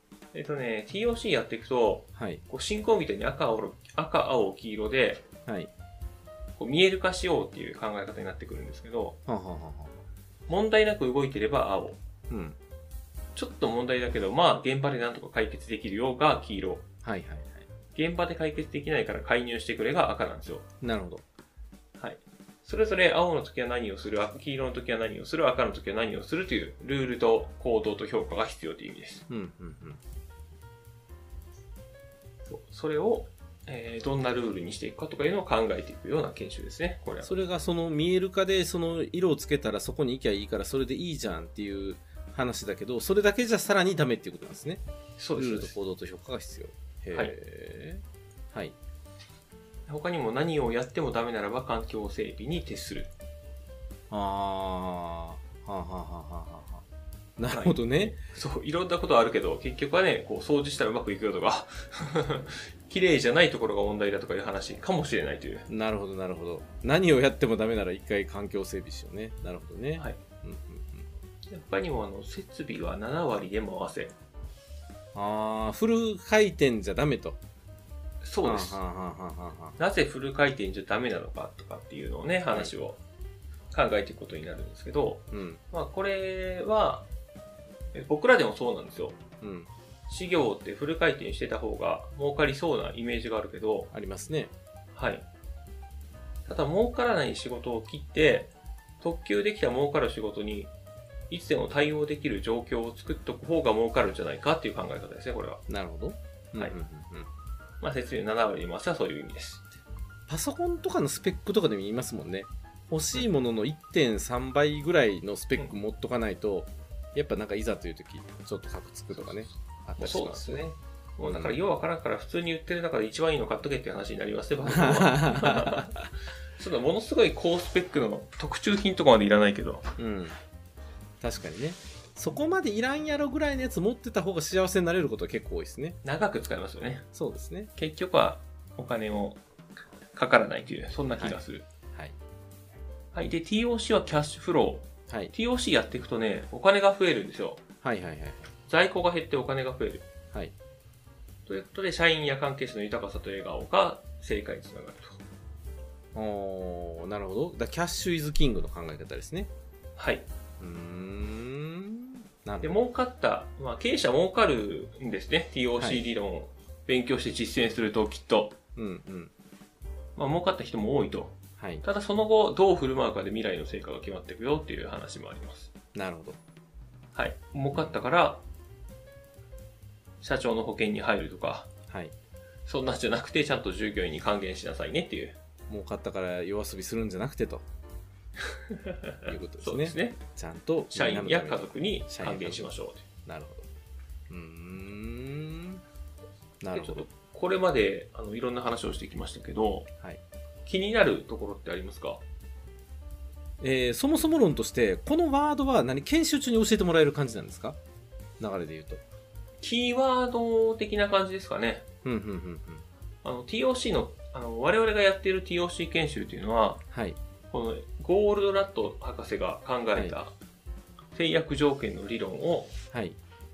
えっとね、TOC やっていくと、はいこう進行みたいに赤、青、赤、青、黄色で、はいこう見える化しようっていう考え方になってくるんですけど、はあ、はあはあはあ、問題なく動いてれば青。うんちょっと問題だけど、まあ現場でなんとか解決できるようが黄色。はいはいはい現場で解決できないから介入してくれが赤なんですよ。なるほどはい。それぞれ青の時は何をする、黄色の時は何をする、赤の時は何をするというルールと行動と評価が必要という意味です。うんうんうんそうそれを、えーどんなルールにしていくかとかいうのを考えていくような研修ですね。これは。それがその見える化でその色をつけたらそこに行きゃいいからそれでいいじゃんっていう話だけどそれだけじゃさらにダメっていうことなんですねそうですルーそルうでとす。行動と評価が必要へえはい、他にも何をやってもダメならば環境整備に徹する。ああはあはあはあはあはあなるほどね、そう、いろんなことあるけど、結局はね、こう掃除したらうまくいくよとか、 綺麗じゃないところが問題だとかいう話かもしれないという。なるほどなるほど何をやってもダメなら一回環境整備しようねなるほどね、はいうんうんうん、他にもあの設備は7割で回せああフル回転じゃダメとそうですはあはあはあはあはあなぜフル回転じゃダメなのかとかっていうのをね話を考えていくことになるんですけど、うんまあ、これはえ僕らでもそうなんですようん事業ってフル回転してた方が儲かりそうなイメージがあるけどありますねはいただ儲からない仕事を切って特急できた儲かる仕事にいつでも対応できる状況を作っとく方が儲かるんじゃないかっていう考え方ですねこれは、なるほど、うんはいうんうんうんまあ、説明7割で回すはそういう意味ですパソコンとかのスペックとかでも言いますもんね欲しいものの1.3倍ぐらいのスペック持っとかないと、やっぱなんかいざという時ちょっとカクつくとかねあったりしそうまですすよね。うんもうだから、要はからんから普通に売ってる中で一番いいの買っとけって話になります ね、バンドは。ちょっとものすごい高スペックの特注品とかまでいらないけど。うん確かにねそこまでいらんやろぐらいのやつ持ってた方が幸せになれることは結構多いですね長く使えますよね。そうですね結局はお金もかからないという、そんな気がする。はいはい。で、TOC はキャッシュフロはいー。TOC やっていくとね、お金が増えるんですよ。はいはいはい在庫が減ってお金が増える。はいということで、社員や関係者の豊かさと笑顔が正解につながると。おーなるほどだからキャッシュイズキングの考え方ですねはい。うーんなで、るほ儲かった、まあ、経営者儲かるんですね。は TOC い理論を勉強して実践するときっと。どうんうんまあ、儲かった人も多いと。はいただその後、どう振る舞うかで未来の成果が決まっていくよっていう話もあります。なるほどはい。儲かったから、社長の保険に入るとか、はいそんなんじゃなくて、ちゃんと従業員に還元しなさいねっていう。儲かったから夜遊びするんじゃなく てということですそうねですね。ちゃんと社員やみん家なのために族に還元しましょうとなるほどうーんなでるちほょっどと、これまで、あの、いろんな話をしてきましたけど、はい気になるところってありますかえーそもそも論としてこのワードは何研修中に教えてもらえる感じなんですか流れで言うとキーワード的な感じですかね。うんうんうんうんあの、TOC のあの、我々がやっている TOC 研修というのは、はい。このゴールドラット博士が考えた制約条件の理論を、はい。